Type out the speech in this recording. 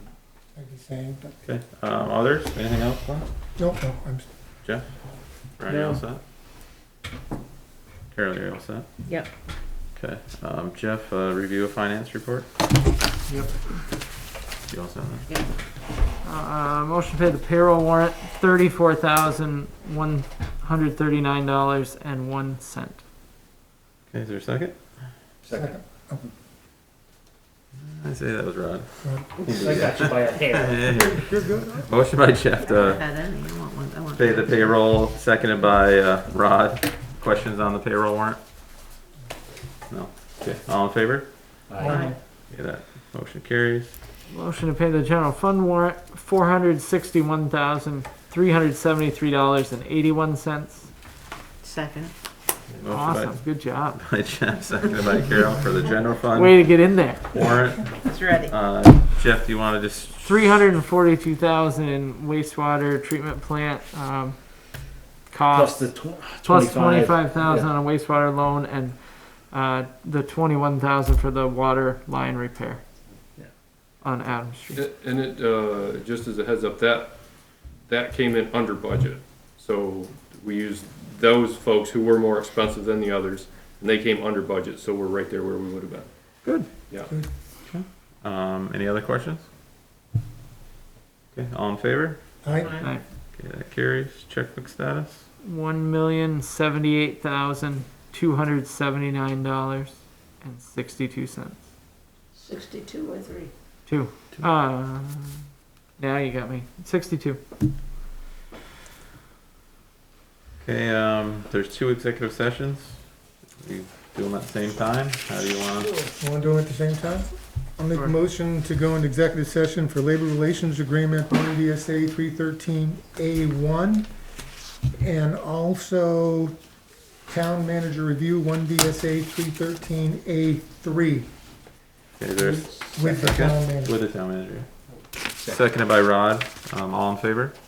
I'd be saying, but, Okay, um, others, anything else, Glenn? no, no, I'm, Jeff? Ryan, you all set? Carol, you all set? Yep. Okay, um, Jeff, uh, review of finance report? Yep. You all set? then? Uh, motion to pay the payroll warrant, thirty-four thousand, one hundred thirty-nine dollars and one cent. Okay, is there a second? second, I say that was Rod. I got you by a hair. you're good? Motion by Jeff Put to that in. I want one- I want pay the one. payroll, seconded by, uh, Rod. Questions on the payroll warrant? No? Okay, all in favor? Aye. Okay, that motion carries. Motion to pay the general fund warrant, four hundred sixty-one thousand, three hundred seventy-three dollars and eighty-one cents. Second. Motion by- Awesome, good job. By Jeff, seconded by Carol for the general fund Way to get in there. warrant. It's ready. Uh, Jeff, do you wanna just? Three hundred and forty-two thousand in wastewater treatment plant, um, cost. Plus the tw- plus 25. twenty-five thousand on a wastewater loan and, uh, the twenty-one thousand for the water line repair. Yeah. On Adams Street. A- And it, uh, just as a heads up, that, that came in under budget. So we used those folks who were more expensive than the others, and they came under budget, so we're right there where we would have been. Good. Yeah. Um, any other questions? Okay, all in favor? Aye. Aye. Okay, that carries. Checkbook status. One million seventy-eight thousand two hundred seventy-nine dollars and sixty-two cents. Sixty-two or three. Two. Two. Uh, now you got me. Sixty-two. Okay, um, there's two executive sessions. We do them at the same time. How do you want? You wanna do it at the same time? I'll make a Sure. motion to go into executive session for labor relations agreement, E one DSA three thirteen A one. And also town manager review, one DSA three thirteen A three Okay, there's with the town manager. with the town manager. Seconded by Rod. Um, all in favor?